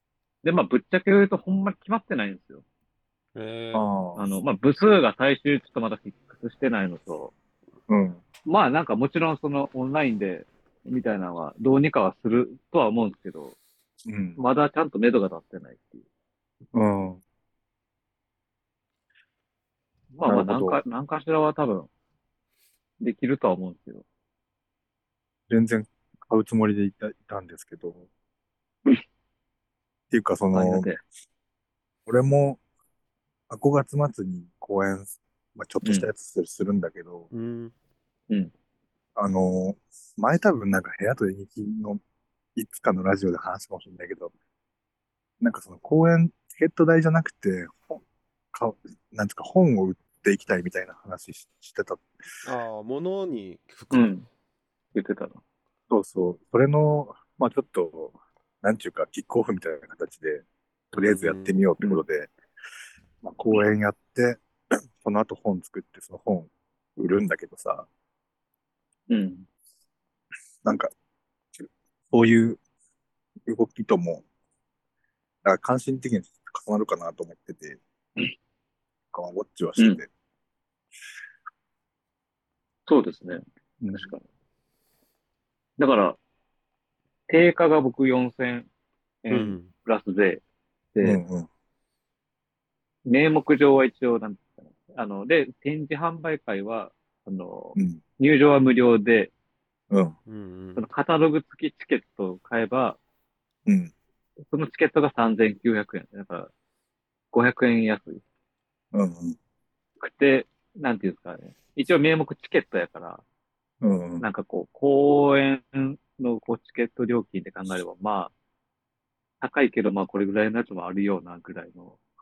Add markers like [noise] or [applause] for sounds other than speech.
で、まあ、ぶっちゃけ言うと、ほんまに決まってないんですよ。えー、ああの、、まあ、部数が最終、ちょっとまだフィックスしてないのと、うん。まあ、なんかもちろん、その、オンラインで、みたいなのは、どうにかはするとは思うんですけど、うん。まだちゃんと目処が立ってないっていう。うん。まあまあ、なるなんほどか、なんかしらは多分、できるとは思うんですけど。全然買うつもりでいたいたんですけど。っていうか、そありがの、てえ俺も、あ5月末に公演、まあ、ちょっとしたやつするするんだけど、うん。あの、前多分なんか部屋と演劇のいつかのラジオで話したかもしれないけど、なんかその公演、チケット代じゃなくて、本かなんつうか本を売っていきたいみたいな話ししてた。ああ、物に服。うん。言ってたの。そうそう。それの、まあちょっと、なんちゅうか、キックオフみたいな形で、とりあえずやってみようってことで、まあ公演やって、 [clears throat] その後本作って、その本売るんだけどさ、うん。なんか、そういう動きとも、なんか関心的に重なるかなと思ってて、なんかウォッチはしてて。そうですね。うん確かに。だから、定価が僕4000う円ん。プラス税で、うんうん。名目上は一応なんていうかなあの、で、展示販売会は、あの、うん。入場は無料で、うん。うん。そのカタログ付きチケットを買えば、うん。そのチケットが3900円。だから、500円安うん。くて、なんていうんですかね。一応名目チケットやから、うん。うん。なんかこう、公演のこうチケット料金で考えれば、まあ、高いけど、まあこれぐらいのやつもあるようなぐらいの、